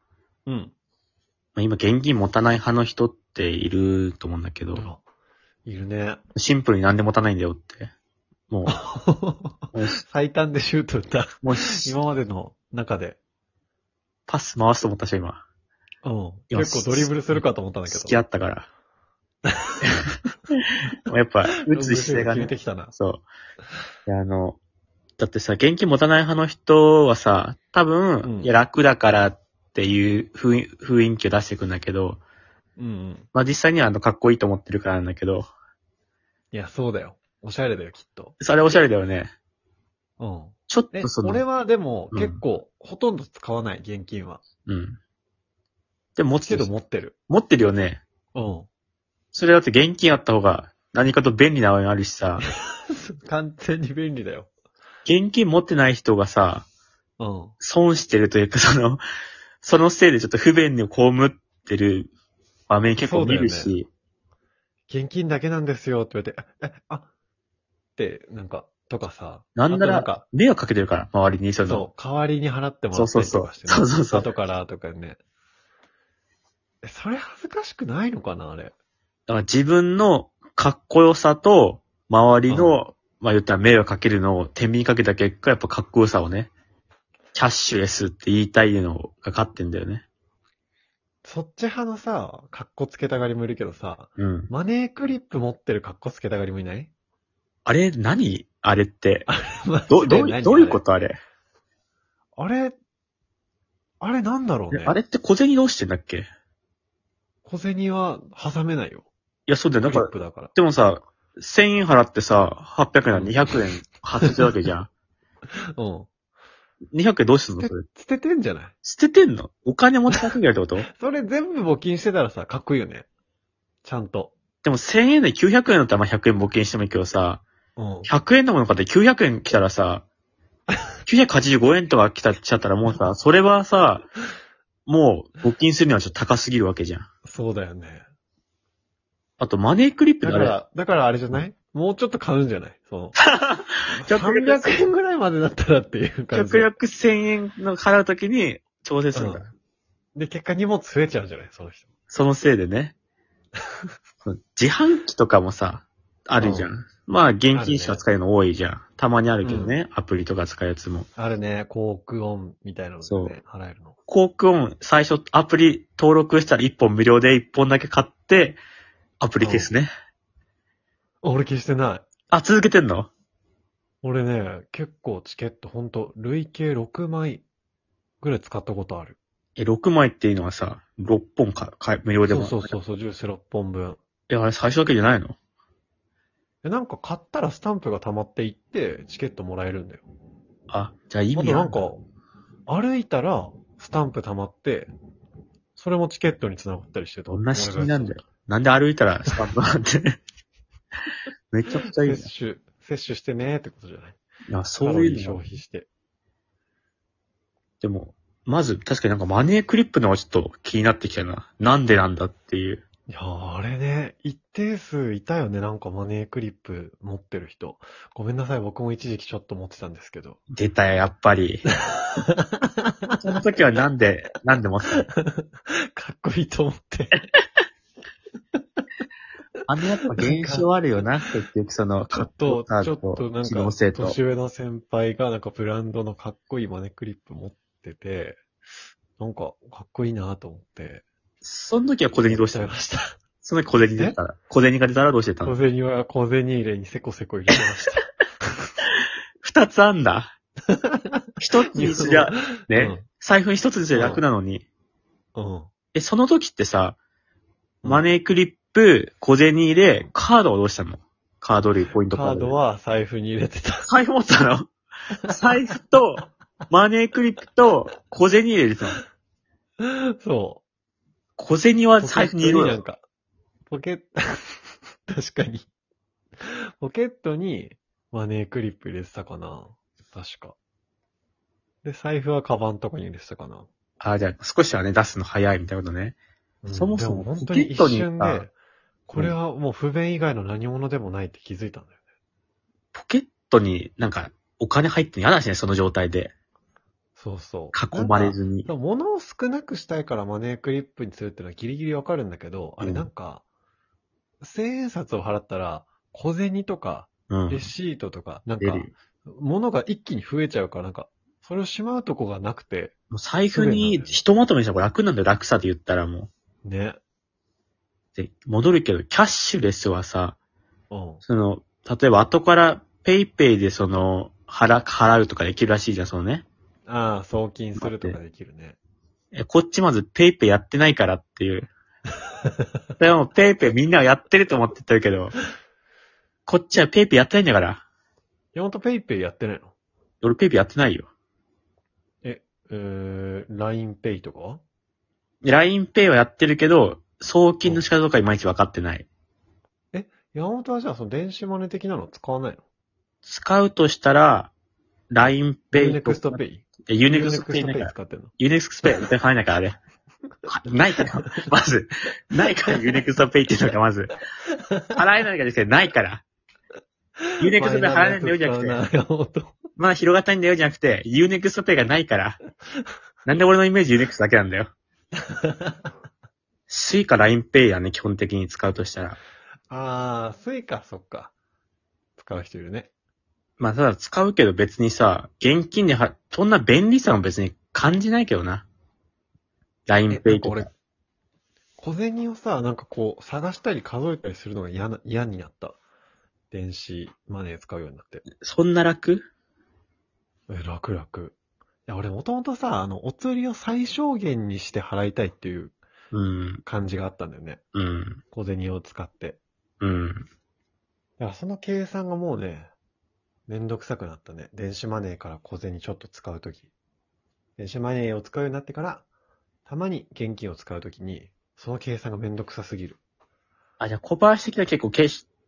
うん。まあ今現金持たない派の人っていると思うんだけど、あいるね。シンプルに何で持たないんだよって。 もう、もう最短でシュート打った。もうし今までの中で。パス回すと思ったでしょ、今。うん。いや結構ドリブルするかと思ったんだけ付ど。き合った から。もうやっぱ、打つ姿勢がロねングシュート決めて、きたな。そう。いや、あの、だってさ、現金持たない派の人はさ、多分、うんいや、楽だからっていう雰囲雰囲気を出してくんだけど、うんうん。まあ、実際にはあの、かっこいいと思ってるからなんだけど、いや、そうだよ。おしゃれだよ、きっと。それおしゃれだよね。うん。ちょっえとそ、の、俺はでも、うん結構、ほとんど使わない、現金は。うん。でも持ってけるど、持ってる。持ってるよね。うん。 それだって現金あった方が何かと便利なのにあるしさ、完全に便利だよ。現金持ってない人がさ、うん。損してるというか、その、そのせいでちょっと不便に被ってる場面結構見るそうだし、現金だけなんですよ、って言われて、え、えあって、なんか、とかさ。なんなあとらなんか、迷惑かけてるから、周りにその、そう、代わりに払ってもそうらったそうりそとうかして、ね、そうそうそう後からとかね。え、それ恥ずかしくないのかな、あれ。だから自分のかっこよさと、周りの、まあ言ったら迷惑かけるのを天秤にかけた結果、やっぱかっこよさをね、キャッシュレスって言いたいのが勝ってんだよね。そっち派のさ、格好つけたがりもいるけどさ、うん。マネークリップ持ってる格好つけたがりもいないあれ、何あれって。マジど、でどう、何どういうことあれあれ、あれなんだろうね。あれって小銭どうしてんだっけい小銭は挟めないよ。や、そうだよ。クなリんかッ、プだから。でもさ、1000円払ってさ、800円なら200円外してるわけじ ゃん。うん。 200円どうしてんのそれ。捨ててんじゃない捨ててんのお金持ちなくやるってことそれ全部募金してたらさ、かっこいいよね。ちゃんと。でも1000円で900円だったらまあ100円募金してもいいけどさ、うん。 100円のもの買って900円来たらさ、985円とか来た、来ちゃったらもうさ、それはさ、もう募金するにはちょっと高すぎるわけじゃん。そうだよね。あとマネークリップだのかあれら、だからあれじゃないもうちょっと買うんじゃないその。 ちょっと300円ぐらいまでだったらっていう感極じで。力1000円の払うときに調整するんだ。うんで、結果荷物増えちゃうんじゃないその人。そのせいでね。自販機とかもさ、あるじゃん。まあ、現金しか使えるの多いじゃん。たまにあるけどね、アプリとか使うやつも。あるね、航空音みたいなのそうで、ね、払えるの。航空音、最初アプリ登録したら1本無料で1本だけ買って、アプリ消すね。俺消してない。あ、続けてんの俺ね、結構チケットほんと、累計6枚ぐらい使ったことある。え、6枚っていうのはさ、6本か、か無料でそうも。そうそうそう、ジュース6本分。え、あれ最初だけじゃないので、なんか買ったらスタンプが溜まっていって、チケットもらえるんだよ。あ、じゃあ意あと味あるなんか、歩いたら、スタンプ溜まって、それもチケットに繋がったりしてた。どんな仕組みなんだよ。なんで歩いたらスタンプなん て。めちゃくちゃいい摂な。い取、摂取してねーってことじゃないや、そういうカロのリー消も。費して。でも、まず、確かになんかマネークリップのはちょっと気になってきたな。なんでなんだっていう。いやー、あれね、一定数いたよね、なんかマネークリップ持ってる人。ごめんなさい、僕も一時期ちょっと持ってたんですけど。 出たよ、やっぱり。その時はなんで、なんでもさ、かっこいいと思って。あのやっぱ現象あるよな、結局その、ちょっ格と、好ちょっとなん機能性か、と。年上の先輩がなんかブランドのかっこいいマネークリップ持ってて、なんかかっこいいなと思って。その時は小銭どうして買たっちゃいのました。その時小銭出たら、小銭が出たらどうしてた小の銭は小銭入れにせこせこ入れてま した。二つあん だ。一つにすりゃ、ね、うん財布一つじゃ楽なのに。うん。え、その時ってさ、うんマネークリップ、小銭入れ、カードをどうしたのカード類、ポイントカーでドは財布に入れてた。 財布持ってたの財布と、マネークリップと、小銭入れてたの。そ小銭はう。財布に入れポケッるトなんよ。か、ポケット、 確かに。ポケットにマネークリップ入れてたかな。確か。で、財布はカバンとかに入れてたかな。あ、じゃあ少しはね、出すの早いみたいなことね。うんそもそもで本当に一瞬ポケットにさで、これはもう不便以外の何物でもないって気づいたんだよね。ポケットになんか、お金入ってんの嫌だしね、その状態で。そうそう。囲まれなんかずに。でも物を少なくしたいからマネークリップにするっていうのはギリギリわかるんだけど、あれうんなんか、千円札を払ったら、小銭とか、うん。レシートとか、なん出かる、よ物が一気に増えちゃうから、なんか、それをしまうとこがなくて、もう財布にひとまとめにしたら楽なんだよ、楽さで言ったらもね。う。で、戻るけど、キャッシュレスはさ、うん。その、例えば後からペイペイでその、払、払うとかできるらしいじゃん、そのね。ああ、送金するとかできるね。え、こっちまずペイペイやってないからっていう。でもペイペイみんなやってると思って言ってるけど、こっちはペイペイやってないんだから。山本ペイペイやってないの俺ペイペイやってないよ。えー、LINE ペイとかは LINE ペイはやってるけど、送金の仕方とかいまいち分かってない。山本はじゃあその電子マネー的なの使わないの使うとしたら、LINE ペユイネとクストペイえユニクスペイユなネんクストか、ペイ使ってんのユニクスペイ は絶対入んないから、あれ。はないから、まず。ないからユニクストペイっていうのがまず。払えないからですけど、ないから。ユニクストペイ払えないんだよじゃなくて。 マイナーなやつ使うな山本。まだ広がったいんだよじゃなくて、ユーネクストペイがないから。なんで俺のイメージユーネクストだけなんだよ。スイカ、ラインペイやね、基本的に使うとしたら。あー、スイカ、そっか。使う人いるね。まあ、ただ使うけど別にさ、現金では、そんな便利さも別に感じないけどな。ラインえペなんイかと俺か。、小銭をさ、なんかこう、探したり数えたりするのが嫌な、嫌になった。電子マネー使うようになって。そんな楽え、楽楽。いや、俺もともとさ、あの、お釣りを最小限にして払いたいっていううん、感じがあったんだよね。うん、小銭を使って。うん。いや、その計算がもうね、めんどくさくなったね。電子マネーから小銭ちょっと使うとき。電子マネーを使うようになってから、たまに現金を使うときに、その計算がめんどくさすぎる。あ、じゃあ小林的には結構ケーシ